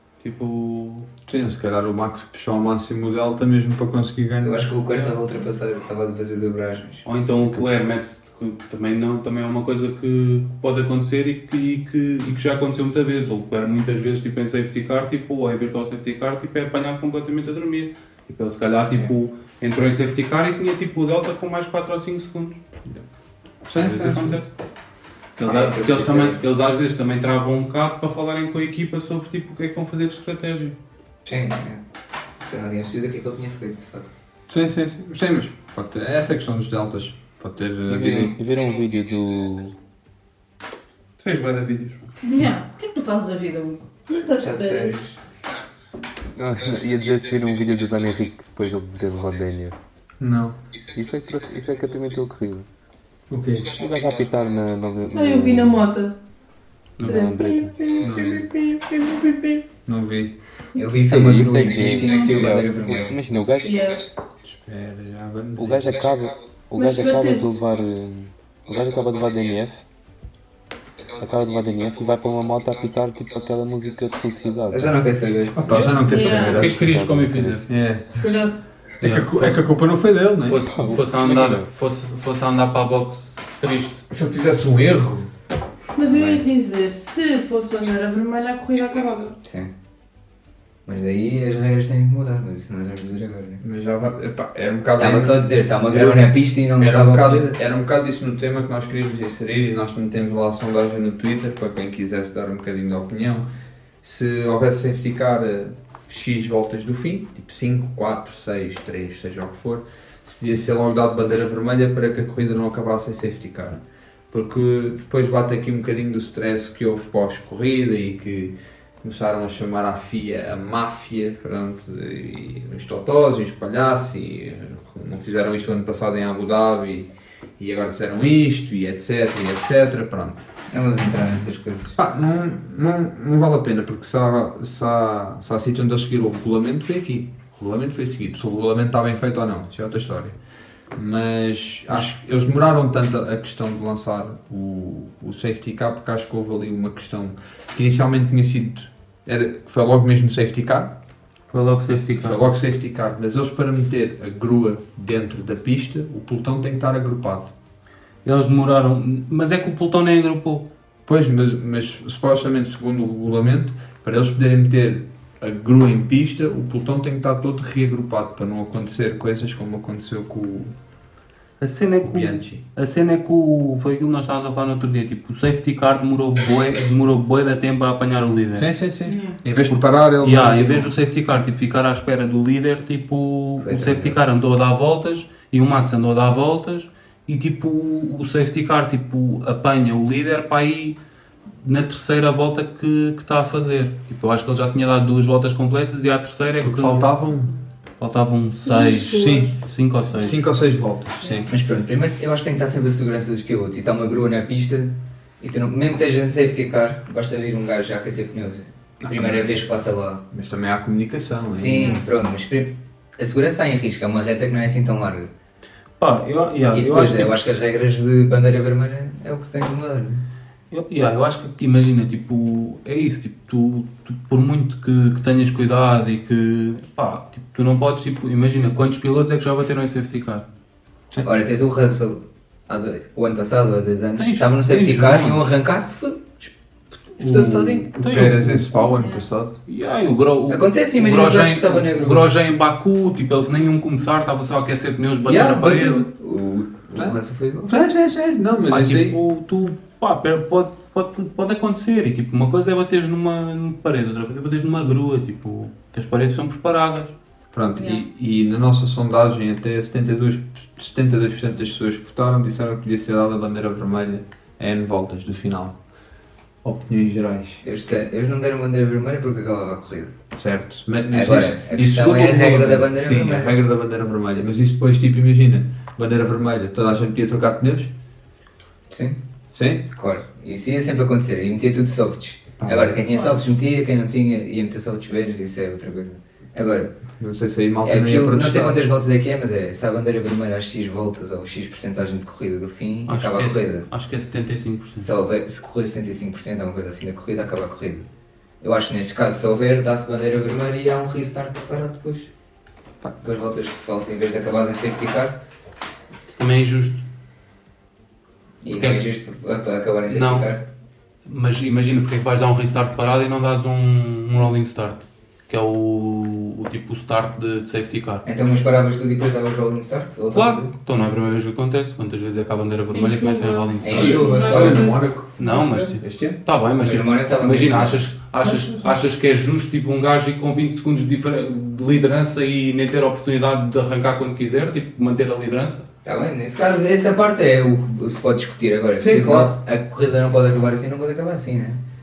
Tipo. Sim, se calhar o Max puxou ao máximo o delta mesmo para conseguir ganhar. Eu acho que o Kerr estava a ultrapassar, estava a fazer dobragens. Ou então o Claire mete-se. Também, não, também é uma coisa que pode acontecer e que, e que, e que já aconteceu muita vez. Ou o Claire muitas vezes tipo, em safety car, tipo, ou é virtual safety car, tipo, é apanhado completamente a dormir. Tipo, ele se calhar tipo, entrou em safety car e tinha tipo, o Delta com mais 4 ou 5 segundos. Sim, Às vezes sim, sim. acontece. Que Eles, Ah, às- isso é que eles, possível. também, eles às vezes também travam um bocado para falarem com a equipa sobre tipo, o que é que vão fazer de estratégia. Sim, é. Se eu não tinha percebido o que é que ele tinha feito, de facto. Sim, sim, sim. Sim, mas pode ter, essa é questão dos deltas pode ter. E eh, viram, e viram um vídeo do... Tu fez bem da vídeos. Não, o que é que tu fazes da vida, Hugo? Mas estás Tá Já de de férias. férias. Ah, ia dizer se viram um vídeo do Dani Rica depois de ele ter levado Daniel. Não. Isso é que, trouxe- isso é que apimentou a corrida. O quê? O gajo a apitar na... na, na Ah, eu vi na moto. Na lambreta. Não vi. Eu vi Ei, filme do isso é que- Cristina que saiu a bandeira Yeah. vermelha. Imagina, o gajo... Yeah. Espera, já vamos. O aí. gajo acaba, o Mas gajo acaba de bateu-se. levar. hum, O gajo acaba de levar DNF. Acaba de levar DNF e vai para uma moto a apitar tipo aquela música de Eu felicidade. já não quero saber. Ah, pá, já não quer Yeah. saber. O que é que acho. querias como eu fizesse? É. Cuidado. É, que a, cu- é que a culpa não foi dele, não é? Fosse, fosse, a andar, fosse, fosse a andar para a box triste. Se eu fizesse um erro. Mas eu ia dizer, se fosse bandeira vermelha, a corrida acabava. Sim. Mas daí as regras têm que mudar, mas isso não é fazer agora, né? Mas já vai. epá, era um bocado. Estava só a dizer, está uma grua Era- na pista e não Era um, estava a bocado, era um bocado isso no tema que nós queríamos inserir e nós metemos lá a sondagem no Twitter para quem quisesse dar um bocadinho de opinião. Se houvesse safety car eh, X voltas do fim, tipo 5, 4, 6, 3, seja o que for, se devia ser logo dado bandeira vermelha para que a corrida não acabasse em safety car. Porque depois bate aqui um bocadinho do stress que houve pós-corrida e que começaram a chamar à FIA a máfia, pronto, e os totós e os palhaços, e eh, não fizeram isto ano passado em Abu Dhabi, e agora fizeram isto, e etc, e etc, pronto. Não vamos entrar nessas coisas. Pá, não, não, não vale a pena, porque se há, se, há, se há sítio onde eles seguiram o regulamento, foi aqui. O regulamento foi seguido. Se o regulamento está bem feito ou não, isso é outra história. Mas acho que eles demoraram tanto a a questão de lançar o, o safety car, porque acho que houve ali uma questão que inicialmente tinha sido. Era, foi logo mesmo safety car, Foi logo safety foi car. logo safety car, mas eles para meter a grua dentro da pista, o pelotão tem que estar agrupado. Eles demoraram, mas é que o pelotão nem agrupou. Pois, mas, mas supostamente, segundo o regulamento, para eles poderem meter a grua em pista, o pelotão tem que estar todo reagrupado para não acontecer coisas como aconteceu com o A cena é que o, Bianchi. a cena é que o, foi aquilo que nós estávamos a falar no outro dia, tipo, o safety car demorou bué, demorou bué da tempo a apanhar o líder. sim, sim. Em vez de parar, ele. É. Yeah, em vez do safety car tipo, ficar à espera do líder, tipo, o safety car andou a dar voltas e o Max andou a dar voltas e tipo, o safety car tipo, apanha o líder para aí na terceira volta que que está a fazer. Tipo, eu acho que ele já tinha dado duas voltas completas e à terceira é que Porque faltavam faltavam um seis, Sim. cinco ou seis. 5 ou 6 voltas. Sim. Mas pronto, primeiro eu acho que tem que estar sempre a segurança dos pilotos e está uma grua na pista e tu não, mesmo que estejas em safety car, basta vir um gajo a aquecer pneus. A Ah, primeira vez que passa lá. Mas também há comunicação. é? Sim, pronto, mas pri- a segurança está em risco, é uma reta que não é assim tão larga. Pá, eu, yeah, E eu depois acho é, que- eu acho que as regras de bandeira vermelha é o que se tem que mudar. né? Eu, yeah, eu acho que, imagina, tipo, é isso, tipo, tu, tu- por muito que, que tenhas cuidado e que, pá, tipo, tu não podes, tipo, imagina, quantos pilotos é que já bateram em safety car? Ora, tens o Russell, há dois- o ano passado, há dois anos, Tens- estava no safety tens car um. e um arrancar, estou sozinho. Então, Pérez esse pau ano passado. yeah, e o Gro, o, Acontece, o imagina, Grosjean- o gajo que estava na o grua. Grosjean em Baku, tipo, eles nem iam começar, estava só a aquecer pneus, bater Yeah, na parede. bateu. O, o Russell foi igual. Sim, sim, sim. Não, mas Pá, isso aí. tipo, tu, pá, per- pode, pode, pode acontecer. E, tipo, uma coisa é bateres numa, numa parede, outra coisa é bateres numa grua, tipo, que as paredes são preparadas. Pronto, e, e na nossa sondagem até 72%, 72 das pessoas que votaram disseram que devia ser dada a bandeira vermelha a N voltas do final. Opiniões gerais. Eles, disseram- eles não deram bandeira vermelha porque acabava a corrida. Certo. Mas, Agora, a questão segundo é a o regra regulamento. da bandeira Sim, vermelha. a regra da bandeira vermelha. Mas isso depois, tipo, imagina, bandeira vermelha, toda a gente podia trocar pneus? Sim, Sim? claro. Isso ia sempre acontecer, e metia tudo softs. Ah, Agora, quem tinha softs metia, quem não tinha ia meter softs velhos, isso é outra coisa. Agora, Não sei se aí mal É também ia aquilo, não sei protestar. quantas voltas é que é, mas é, se a bandeira vermelha às X voltas ou X porcentagem de corrida do fim, Acho acaba a que, corrida. é, acho que é 75%. Se, houver, se correr 75% ou uma coisa assim da corrida, acaba a corrida. Eu acho que neste caso, se houver, dá-se bandeira vermelha e há um restart preparado depois. Pá, duas voltas que se faltam em vez de acabar em safety car. Isso também é injusto. E Porque- não é justo por- a- para acabar em safety Não. car. Mas imagina porque é que vais dar um restart parado e não dás um, um rolling start, que é o, o tipo o start de, de safety car. Então, mas paravas tudo e depois davas rolling start? Voltavas Claro, então não é a primeira vez que acontece. Quantas vezes é que a bandeira vermelha e começa em rolling Em start? chuva, só. Olha, no Mónaco, Não, mas tipo, este ano. tá bem, mas É Mas tipo, no Mónaco estava imagina, bem. achas, achas, achas que é justo tipo um gajo ir com 20 segundos de, difer- de liderança e nem ter a oportunidade de arrancar quando quiser, tipo manter a liderança? Está Tá bem, nesse caso, essa parte é o que se pode discutir agora. Sim, claro. não- A corrida não pode acabar assim, não pode acabar assim, né?